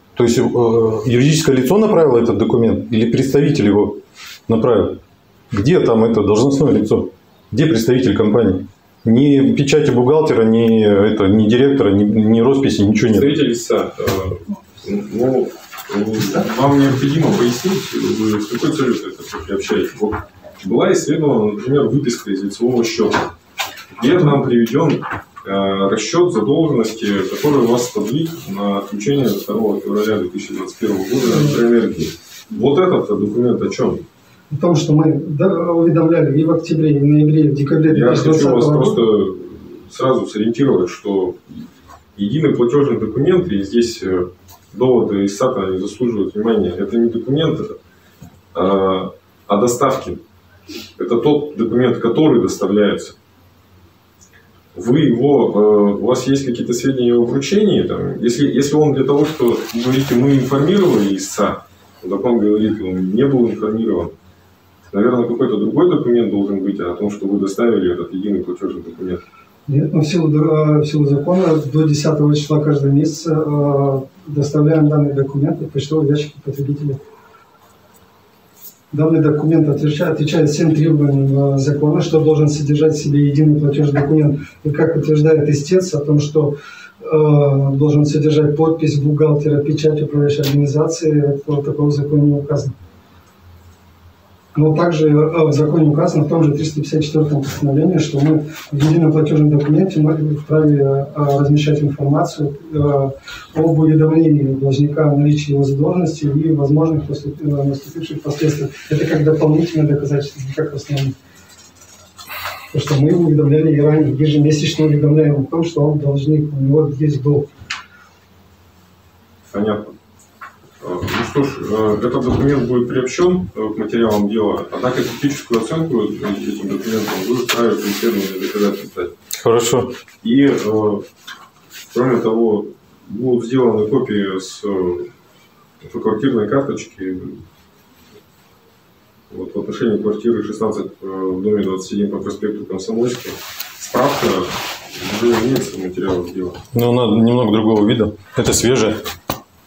То есть э, юридическое лицо направило этот документ или представитель его направил? Где там это должностное лицо? Где представитель компании? Ни печати бухгалтера, ни, это, ни директора, ни, ни росписи, ничего нет. представитель лица, э, ну, вам необходимо пояснить, вы с какой целью это все приобщаете. Вот была исследована, например, выписка из лицевого счета, где нам приведен э, расчет задолженности, который у вас стоит на отключение 2 февраля 2021 года электроэнергии. Вот этот документ о чем? О том, что мы уведомляли и в октябре, и в ноябре, и в декабре Я 2020 хочу вас года. просто сразу сориентировать, что единый платежный документ, и здесь э, доводы из САТа не заслуживают внимания, это не документ а, о доставке. Это тот документ, который доставляется. Вы его, э, у вас есть какие-то сведения о вручении, там, если, если он для того, что, вы говорите, мы информировали ИСА, так он говорит, он не был информирован. Наверное, какой-то другой документ должен быть о том, что вы доставили этот единый платежный документ. Нет, мы в силу, э, в силу закона до 10 числа каждого месяца э, доставляем данные документы в почтовые ящики потребителей. Данный документ отвечает, отвечает всем требованиям э, закона, что должен содержать в себе единый платежный документ. И как утверждает истец о том, что э, должен содержать подпись бухгалтера, печать управляющей организации, это такого в законе не указано. Но также э, в законе указано в том же 354 постановлении, что мы в едином платежном документе мы вправе э, размещать информацию э, об уведомлении должника о наличии его задолженности и возможных наступивших последствиях. Это как дополнительное доказательство, не как основное. Потому что мы его уведомляли и ранее, ежемесячно уведомляем о том, что он должник, у него есть долг. Понятно. Э, Ну что ж, э, этот документ будет приобщен э, к материалам дела, однако критическую оценку этим документам вы вправе при исследовании доказательств дать. Хорошо. И, э, кроме того, будут сделаны копии с э, квартирной карточки вот, в отношении квартиры 16 э, в доме 21 по проспекту Комсомольский. Справка уже имеется в материалах дела. Но она немного другого вида. Это свежее.